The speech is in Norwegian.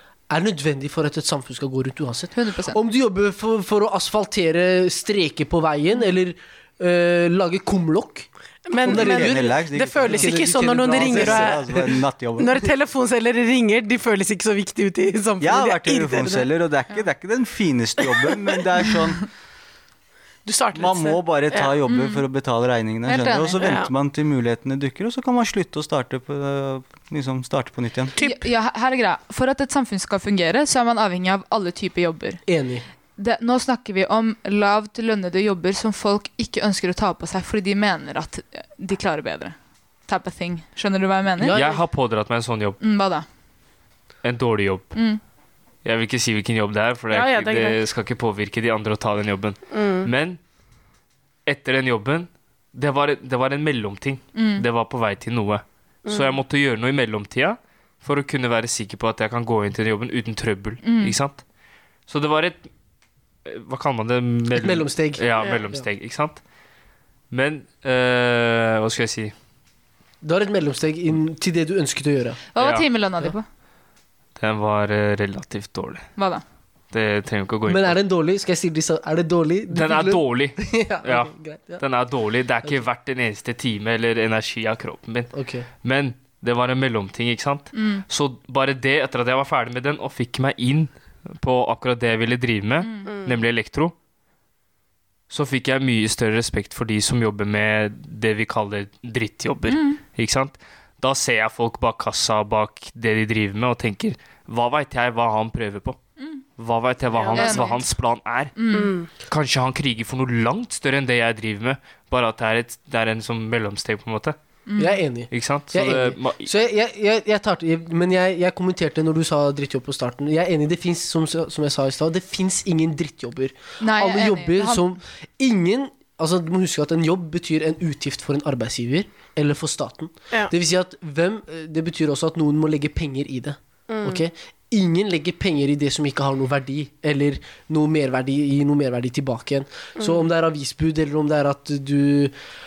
er nødvendig for at et samfunn skal gå rundt uansett. 100 Om du jobber for, for å asfaltere streker på veien, eller øh, lage kumlokk Men, Om det er men Tjener lag, det føles ikke- ikke sånn når noen Ja, ringer og er altså, det er nattjobb. Når telefonselgere ringer, de føles ikke så viktige ute i samfunnet. Jeg har de er vært irriterende. telefonselger, og det er, ikke, det er ikke den fineste jobben, men det er sånn Du starter Man et må sted. bare ta jobber for å betale regningene, Helt skjønner du. Og så enig. Mm. Ja. venter man til mulighetene dukker, og så kan man slutte å starte på, liksom, starte på nytt igjen. Typ. Ja, ja, her er greia. For at et samfunn skal fungere, så er man avhengig av alle typer jobber. Enig. Det, nå snakker vi om lavt lønnede jobber som folk ikke ønsker å ta på seg fordi de mener at de klarer bedre. Type of thing. Skjønner du hva jeg mener? Ja. Jeg har pådratt meg en sånn jobb. Mm, hva da? Mm. En dårlig jobb. Jeg vil ikke si hvilken jobb det er, for det, er Ja, ja, ikke, det er Mm, det skal ikke påvirke de andre å ta den jobben. Men etter den jobben det var, det var en mellomting. Mm. Det var på vei til noe. Så jeg måtte gjøre noe i mellomtida for å kunne være sikker på at jeg kan gå inn til den jobben uten trøbbel. Mm. Ikke sant? Så det var et eh, Hva kaller man det? Mellom- Et mellomsteg. Ja, Ja. mellomsteg. Ikke sant? Men eh, Hva skal jeg si? Du har et mellomsteg inn til det du ønsket å gjøre. Hva var Ja. timelønna di på? Den var eh, relativt dårlig. Hva da? Det trenger vi ikke å gå inn Men er på. den dårlig? Skal jeg si det sånn? Er det dårlig? Du Den fikk er lønn? dårlig. ja, Ja. ok, greit, ja. Den er dårlig. Det er ikke verdt en eneste time eller energi av kroppen min. Ok. Men det var en mellomting, ikke sant? Mm. Så bare det, etter at jeg var ferdig med den og fikk meg inn på akkurat det jeg ville drive med, Mm. nemlig elektro, så fikk jeg mye større respekt for de som jobber med det vi kaller drittjobber, Mm. ikke sant? Da ser jeg folk bak kassa, bak det de driver med, og tenker, hva vet jeg hva han prøver på? Hva vet jeg Mm. hva Ja, hans, enig. hva hans plan er? Mm. Kanskje han kriger for noe langt større enn det jeg driver med, bare at det er, et, det er en sånn mellomsteg på en måte, Jeg er enig. ikke sant? Jeg er det- ma- Så jeg, jeg, jeg, jeg tar til, men jeg, jeg kommenterte når du sa drittjobb på starten. Jeg er enig, det fins, som, som jeg sa i stad, det fins ingen drittjobber. Nei, jeg er Alle enig. jobber Det han- som Ingen Altså, du må huske at en jobb betyr en utgift for en arbeidsgiver eller for staten. Ja. Det vil si at hvem eh, Det betyr også at noen må legge penger i det. Ok? Ingen legger penger i det som ikke har noe verdi, eller noe merverdi, gir noe merverdi tilbake igjen. Så om det er avisbud, eller om det er at du